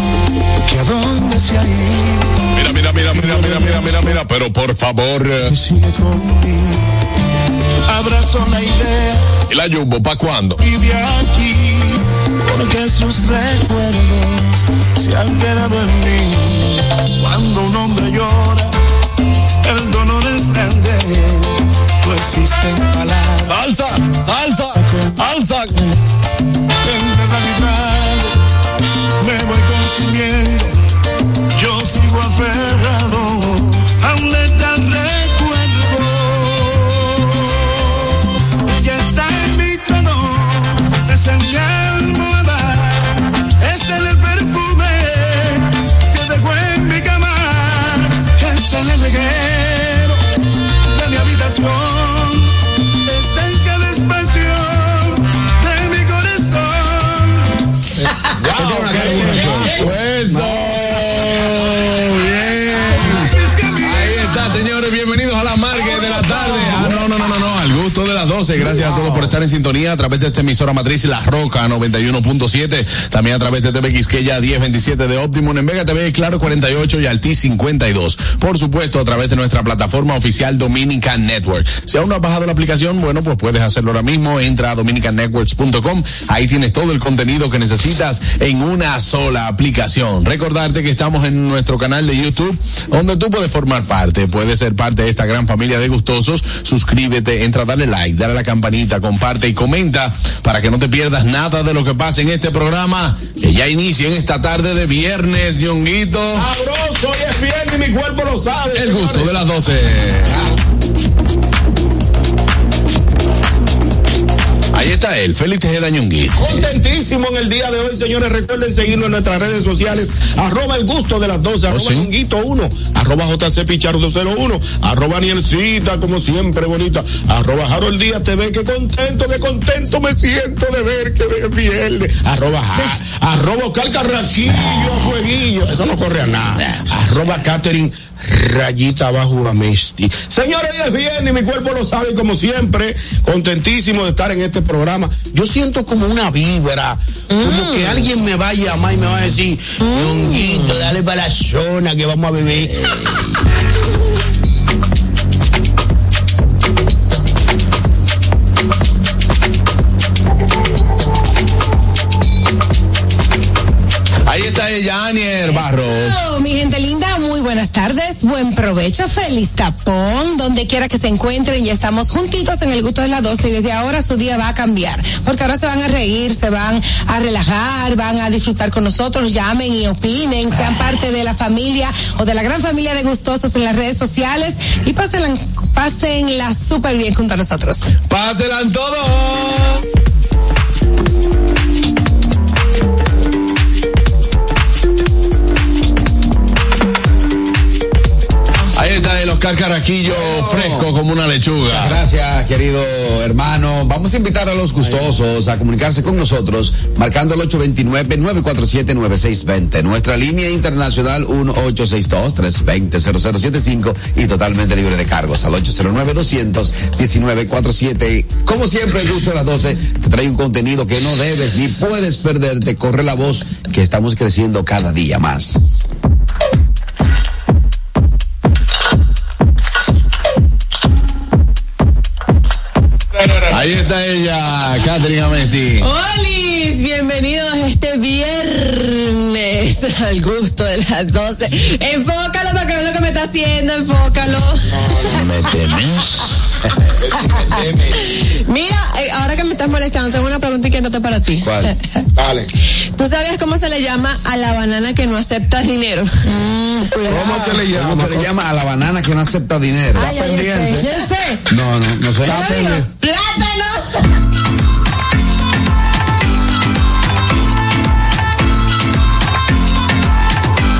que a dónde se ha ido. Mira, mira, mira, mira, mira, mira, mira, mira, pero por favor. eh, que sigue contigo. Abrazo la idea ¿Y la Jumbo pa' cuándo? y vive aquí, porque sus recuerdos se han quedado en mí. Cuando un hombre llora, el dolor es grande, no existen palabras ¡Salsa! ¡Salsa! ¡Salsa! que en realidad me voy consumiendo. Yo sigo aferrado a un letal recuerdo. Ya está invitado, esencial almohada, es el perfume que dejó en mi cama, es el reguero de mi habitación, está en cada espacio de mi corazón. ¡Eso! ¡Bien! Ahí está, señores, bienvenidos a la marca de la tarde. Ah, no, no, no, no, no, al gusto de las 12. Gracias a todos por estar en sintonía a través de esta emisora matriz La Roca 91.7, también a través de TV Quisqueya 1027 de Optimum, en Vega TV Claro 48 y Alti 52. Por supuesto, a través de nuestra plataforma oficial Dominican Network. Si aún no has bajado la aplicación, bueno, pues puedes hacerlo ahora mismo. Entra a dominicannetworks.com. Ahí tienes todo el contenido que necesitas en una sola aplicación. Recordarte que estamos en nuestro canal de YouTube, donde tú puedes formar parte. Puedes ser parte de esta gran familia de gustosos. Suscríbete, entra, dale like, dale a la campanita, comparte y comenta para que no te pierdas nada de lo que pasa en este programa que ya inicia en esta tarde de viernes, Dionguito. Sabroso y es viernes y mi cuerpo lo sabe. El gusto de las 12. Ahí está él, Félix Tejeda Ñonguito. Contentísimo en el día de hoy, señores. Recuerden seguirnos en nuestras redes sociales. Arroba el gusto de las 12, arroba sí. Ñonguito 1, arroba JC Pichardo 01, arroba Nielcita, como siempre, bonita, arroba Harold Díaz TV, que contento, que contento me siento de ver que es viernes. Arroba, Ja- arroba Oscar Carrasquillo, Fueguillo, eso no corre a nada. Arroba Catherine rayita abajo la Mesti. Señores, hoy es viernes y mi cuerpo lo sabe, y como siempre, contentísimo de estar en este programa. Yo siento como una vibra, como que alguien me va a llamar y me va a decir, Ñonguito, dale para la zona que vamos a vivir. Ahí está ella, Anier Barros. Oh, mi gente linda, muy buenas tardes, buen provecho, feliz tapón, donde quiera que se encuentren, ya estamos juntitos en el gusto de las 12 y desde ahora su día va a cambiar, porque ahora se van a reír, se van a relajar, van a disfrutar con nosotros, llamen y opinen, sean parte de la familia o de la gran familia de gustosos en las redes sociales y pásenla, pásenla súper bien junto a nosotros. Pásela en todo. Ahí está el Oscar Carraquillo, fresco como una lechuga. Gracias, querido hermano. Vamos a invitar a los gustosos a comunicarse con nosotros marcando el 829-947-9620. Nuestra línea internacional 1862-320-0075 y totalmente libre de cargos al 809-219-47. Como siempre, el gusto de las 12 te trae un contenido que no debes ni puedes perderte. Corre la voz que estamos creciendo cada día más. Ahí está ella, Catherine Amesti. ¡Holis! Bienvenidos este viernes al gusto de las 12. Enfócalo para que veas lo que me está haciendo, enfócalo. Mira, eh, ahora que me estás molestando, tengo una pregunta inquietante para ti. ¿Cuál? Dale. ¿Tú sabías cómo se le llama a la banana que no acepta dinero? Mm, pues, ¿Cómo se le ¿Cómo se le llama a la banana que no acepta dinero? Ay, ay, yo sé, yo sé. No, no, no Te lo digo, será ¡Plátano!